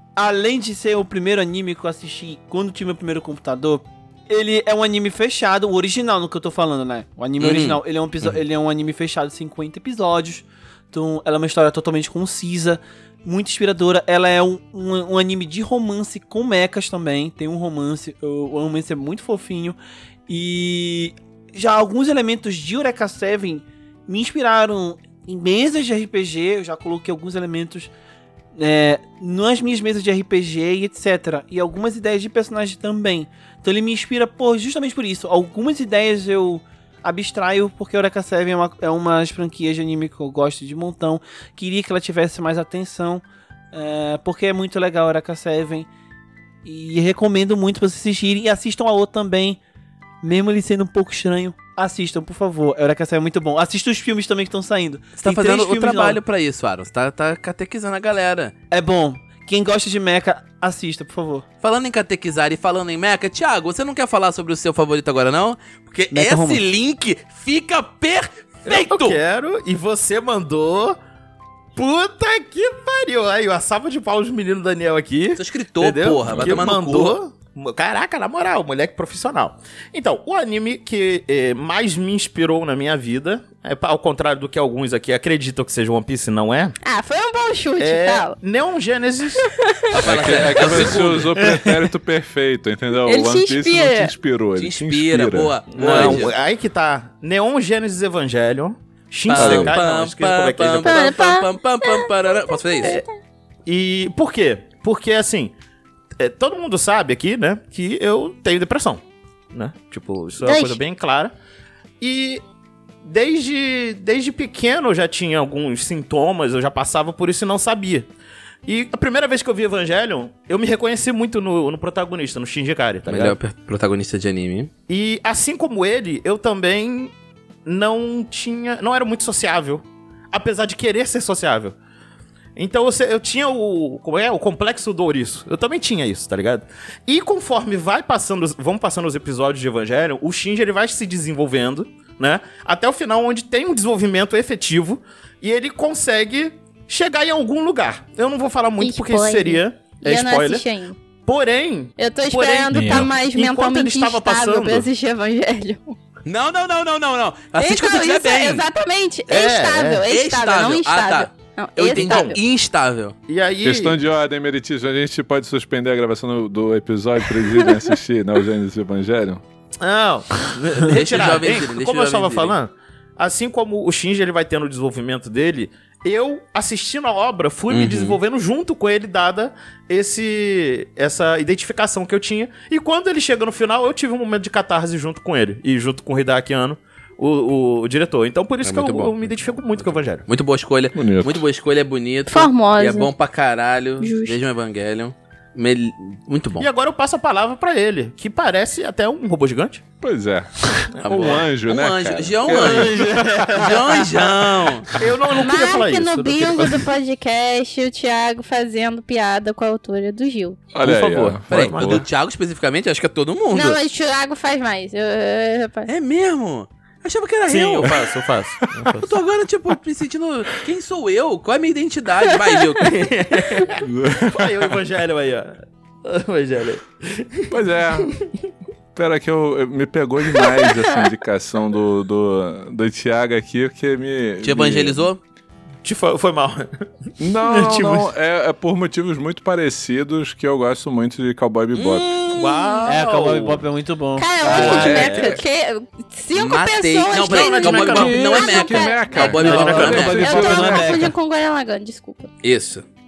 além de ser o primeiro anime que eu assisti quando tive meu primeiro computador, ele é um anime fechado, o original no que eu tô falando, né? O anime Uhum. original, ele é, um episo- Uhum. ele é um anime fechado, 50 episódios. Então, ela é uma história totalmente concisa, muito inspiradora. Ela é um, um, um anime de romance com mechas também. Tem um romance, o, o romance é muito fofinho. E já alguns elementos de Eureka 7 me inspiraram em mesas de RPG. Eu já coloquei alguns elementos é, nas minhas mesas de RPG e etc. E algumas ideias de personagem também. Então ele me inspira por, justamente por isso. Algumas ideias eu abstraio, porque Eureka 7 é uma, é uma franquia de anime que eu gosto de montão. Queria que ela tivesse mais atenção, é, porque é muito legal Eureka 7. E recomendo muito vocês assistirem. E assistam a O também, mesmo ele sendo um pouco estranho. Assistam, por favor. Eureka 7 é muito bom. Assista os filmes também que estão saindo. Você tá Tem três fazendo o filmes trabalho novos. pra isso, Aaron. Você tá, tá catequizando a galera. É bom. Quem gosta de mecha, assista, por favor. Falando em catequizar e falando em Mecha, Thiago, você não quer falar sobre o seu favorito agora, não? Porque Mecha esse Romance. link fica perfeito! Eu quero e você mandou. Puta que pariu! Aí, a salva de pau dos meninos Daniel aqui. Sou escritor, porra, vai que tomar no cu. mandou. Caraca, na moral, moleque profissional. Então, o anime que eh, mais me inspirou na minha vida, é, pa- ao contrário do que alguns aqui acreditam que seja One Piece, não é? Ah, foi um bom chute, É fala. Neon Genesis É que, é que você usou pretérito perfeito, entendeu? Ele o te One Piece não te inspira. inspirou, Te ele inspira, boa. Não, Mande. aí que tá. Neon Genesis Evangelion. Shinsekai, não, esqueci como é que é em pam, japonês. pam, pam, pam, pam, pam, parará. Posso fazer isso? E por quê? Porque, assim, é, todo mundo sabe aqui, né, que eu tenho depressão, né? Tipo, isso é uma Dois. coisa bem clara. E desde, desde pequeno eu já tinha alguns sintomas, eu já passava por isso e não sabia. E a primeira vez que eu vi Evangelion, eu me reconheci muito no, no protagonista, no Shinji Ikari, tá ligado? Melhor per- protagonista de anime. E assim como ele, eu também não tinha. não era muito sociável. Apesar de querer ser sociável. Então eu, se- eu tinha o. Como é? O complexo do ouriço. Eu também tinha isso, tá ligado? E conforme vai passando, os- vão passando os episódios de Evangelho, o Shinji ele vai se desenvolvendo, né? Até o final, onde tem um desenvolvimento efetivo e ele consegue chegar em algum lugar. Eu não vou falar muito porque isso Spoiler. seria. É eu não spoiler. assisti ainda. Porém, Eu tô Porém, esperando estar tá mais enquanto ele mentalmente estava estável pra passando- eu assistir Evangelho. Não, não, não, não, não, não. Assiste Então, quando você estiver isso é bem. Exatamente. É, É, estável, é, estável, não instável. Ah, tá. Não, Eu estável. entendi. Instável. e aí. Questão de ordem, Meritício, a gente pode suspender a gravação do, do episódio pra eles irem assistir né, Neon Genesis Evangelion? Não. Deixa os Retirar. jovens Hein, irem, deixa como eu os jovens estava irem. falando, assim como o Shinji ele vai tendo o desenvolvimento dele, eu assistindo a obra fui me Uhum. desenvolvendo junto com ele dada esse essa identificação que eu tinha. E quando ele chega no final, eu tive um momento de catarse junto com ele e junto com o Hideaki Anno, o, o- o diretor. Então por isso É que eu, muito bom, eu muito me identifico muito com o Evangelho. Muito boa escolha. Bonito. Muito boa escolha, é bonito. Formosa. E é bom pra caralho. Justo. Vejam Evangelion. Mel- Muito bom. é E agora eu passo a palavra pra ele, que parece até um robô gigante. Pois é. Tá um bom. anjo, um né, anjo. cara? Jean é um anjo. é um Joãozão. Eu não, eu não queria falar Marque isso. eu no não queria bingo falar- do podcast o Thiago fazendo piada com a altura do Gil. Olha Por aí, favor. ó. Peraí, Boa. o do Thiago especificamente, acho que é todo mundo. Não, mas o Thiago faz mais. Eu, eu, eu, rapaz. É mesmo? Eu achava que era Sim, eu. eu faço, eu faço. Eu faço. Eu tô agora, tipo, me sentindo. Quem sou eu? Qual é a minha identidade? Vai, Gil. Aí o Evangelho aí, ó. O Evangelho aí. Pois é. Pera que eu, eu- me pegou demais essa indicação do, do, do Tiago aqui, porque me... Te me- evangelizou? Te foi, foi mal. Não, não, Te não. É, é por motivos muito parecidos que eu gosto muito de Cowboy Bebop. Hum, Uau! É, Cowboy Bebop é muito bom. Cara, eu Ah, gosto de é. meca. que- Cinco Matei. pessoas. Não, três peraí, Cowboy meninos. Bebop não é Ah, Mecha. pera. Meca. Cowboy Não, Bebop não, não é Mecha. não, não. Eu Bebop não é tô meca. confundindo com Gurren Lagann, desculpa. Isso.